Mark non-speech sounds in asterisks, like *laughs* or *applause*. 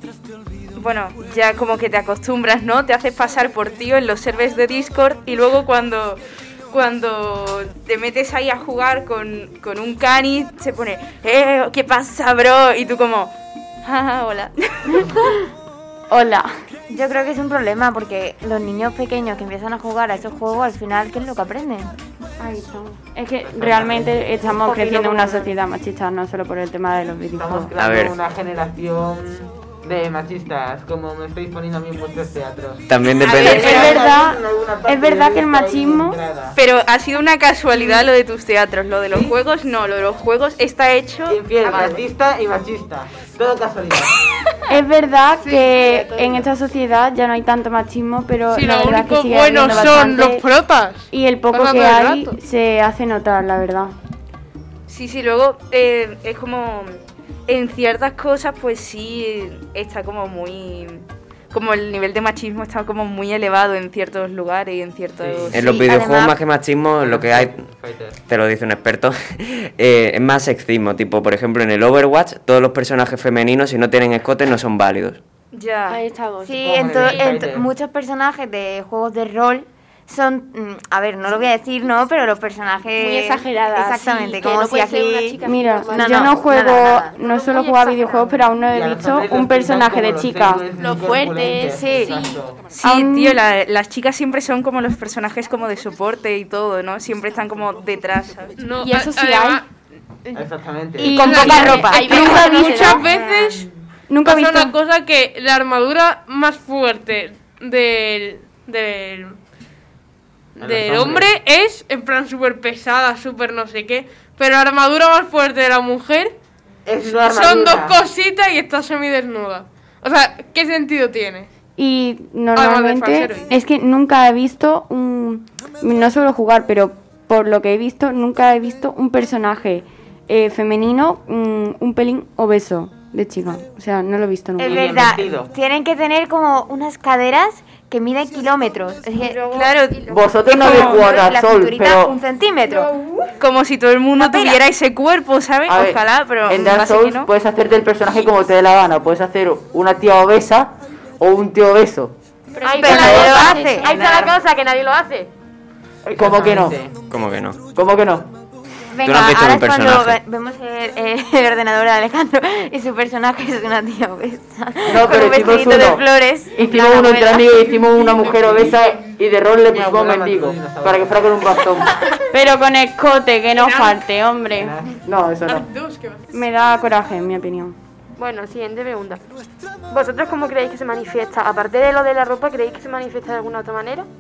Bueno, ya como que te acostumbras, ¿no? Te haces pasar por tío en los servers de Discord y luego cuando, cuando te metes ahí a jugar con, con un cani, se pone, ¡eh, qué pasa, bro! Y tú como, "Ah, hola. *laughs* Hola. Yo creo que es un problema porque los niños pequeños que empiezan a jugar a esos juegos al final, ¿qué es lo que aprenden? Es que realmente estamos Porque creciendo en no- una sociedad machista, no solo por el tema de los videojuegos. Estamos creando una generación de machistas, como me estáis poniendo a mí en vuestros teatros. También A depende. ver, es verdad, parte es verdad de que el esta machismo. ilustrada. Pero ha sido una casualidad lo de tus teatros, lo de los juegos no, lo de los juegos está hecho. Infiel, racista y machista. Todo casualidad. Es verdad que en esta sociedad ya no hay tanto machismo, pero Sí, la lo verdad es que único sigue bueno habiendo son bastante- los protas. Y el poco Pasan que todo el hay rato. se hace notar, la verdad. Sí, sí, luego eh, es como. En ciertas cosas, pues sí, está como muy. Como el nivel de machismo está como muy elevado en ciertos lugares y en ciertos. En los videojuegos, más que machismo, lo que hay, te lo dice un experto, *laughs* eh, es más sexismo. Tipo, por ejemplo, en el Overwatch, todos los personajes femeninos, si no tienen escote, no son válidos. Ya. Ahí estamos. Sí, Como ento- en el ento- baile. muchos personajes de juegos de rol son, mm, a ver, no lo voy a decir, no, pero los personajes... Muy exageradas, Exactamente, sí, que como no si puede aquí... ser una chica Mira, yo no, juego, no solo juego a videojuegos, pero aún no he visto un personaje de chica. Los fuertes, sí. Sí, Aún- tío, la- las chicas siempre son como los personajes como de soporte y todo, ¿no? Siempre están como detrás. ¿sabes? Y eso a- sí además- Exactamente. Y con poca ropa. Hay veces- Nunca he visto- muchas veces nunca nunca pasa he visto- una cosa que la armadura más fuerte del del, los del hombre hombres. es en plan súper pesada, súper no sé qué, pero la armadura más fuerte de la mujer Es una son dos armadura. cositas y está semidesnuda. O sea, ¿qué sentido tiene? Y Además normalmente de falsero. es que nunca he visto un... No suelo jugar, pero por lo que he visto, nunca he visto un personaje eh, femenino mm, un pelín obeso de chica. O sea, no lo he visto nunca. Es verdad, tienen que tener como unas caderas que miden kilómetros. Es que, Claro, vosotros no veis la Guarasol, cinturita, pero- un centímetro. Como si todo el mundo tuviera ese cuerpo, ¿sabes? A ver, Ojalá, pero En va Dark a ser Souls que no. puedes hacerte el personaje como te dé la gana. Puedes hacer una tía obesa o un tío obeso. Ahí pero está nadie lo la- hace. Ahí está la cosa, que nadie lo hace. ¿Cómo que no? ¿Cómo que no? ¿Cómo que no? Tú no has Venga, visto ahora un es cuando personaje. ve- vemos el, eh, el ordenador de Alejandro *laughs* y su personaje es una tía pues. obesa. No, con pero un hicimos vestidito de uno. flores. Hicimos la uno entre abuela. amigos, hicimos una mujer obesa y de rol le pusimos un abuela mendigo para que fuera con un bastón. Pero con escote, que no falte, hombre. No, *laughs* eso no. Me da coraje, en mi opinión. Bueno, siguiente pregunta. ¿Vosotros cómo creéis que se manifiesta? Aparte de lo de la ropa, ¿creéis que se manifiesta de alguna otra manera?